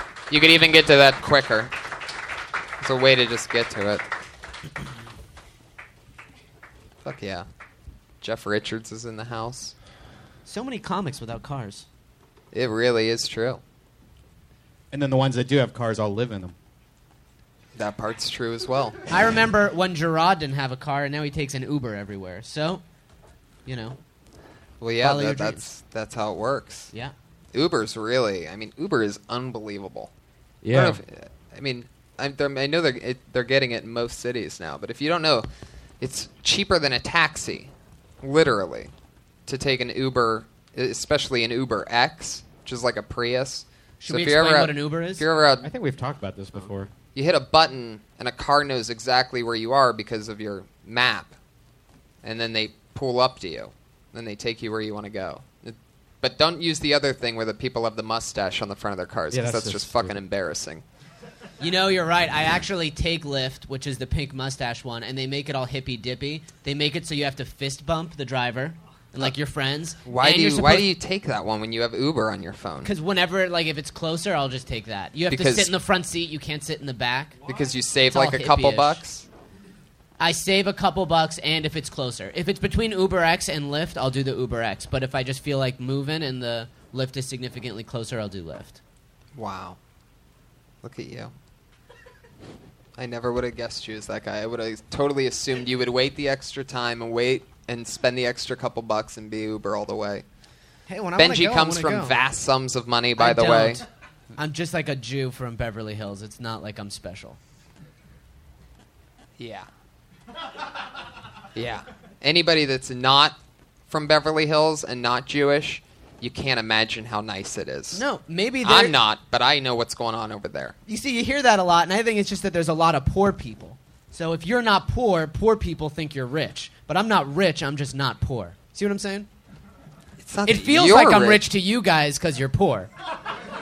You could even get to that quicker. It's a way to just get to it. Fuck yeah. Jeff Richards is in the house. So many comics without cars. It really is true. And then the ones that do have cars all live in them. That part's true as well. I remember when Gerard didn't have a car, and now he takes an Uber everywhere. So, you know, Well, yeah, Follow your that, that's that's how it works. Yeah. Uber's really. I mean, Uber is unbelievable. Yeah. I, don't know if- I mean, I, they're, I know they're it, they're getting it in most cities now, but if you don't know, it's cheaper than a taxi, literally, to take an Uber, especially an Uber X, which is like a Prius. Should so we if you're ever explain out, what an Uber is? If you're ever out I think we've talked about this before. you hit a button and a car knows exactly where you are because of your map and then they pull up to you then they take you where you want to go It- but don't use the other thing where the people have the mustache on the front of their cars Yeah, because that's that's, just just fucking embarrassing You know, you're right. I actually take Lyft, which is the pink mustache one, and they make it all hippy dippy. They make it so you have to fist bump the driver, and like your friends. why do you why do you take that one when you have uber on your phone Because whenever, like, if it's closer, I'll just take that. You have to Because- sit in the front seat. You can't sit in the back. because you It's save all like a couple hippie-ish. bucks I save a couple bucks, and if it's closer, if it's between Uber X and Lyft, I'll do the Uber X. But if I just feel like moving and the Lyft is significantly closer, I'll do Lyft. wow look at you i never would have guessed you as that guy i would have totally assumed you would wait the extra time and wait and spend the extra couple bucks and be uber all the way Hey, when Benji comes from vast sums of money, by I the way. don't. I'm just like a Jew from Beverly Hills. It's not like I'm special. Yeah. Yeah. Anybody that's not from Beverly Hills and not Jewish, you can't imagine how nice it is. No, maybe they're- I'm not, but I know what's going on over there. You see, you hear that a lot, and I think it's just that there's a lot of poor people. So if you're not poor, poor people think you're rich. But I'm not rich. I'm just not poor. See what I'm saying? It's not it that feels you're like I'm rich. rich. to you guys because you're poor.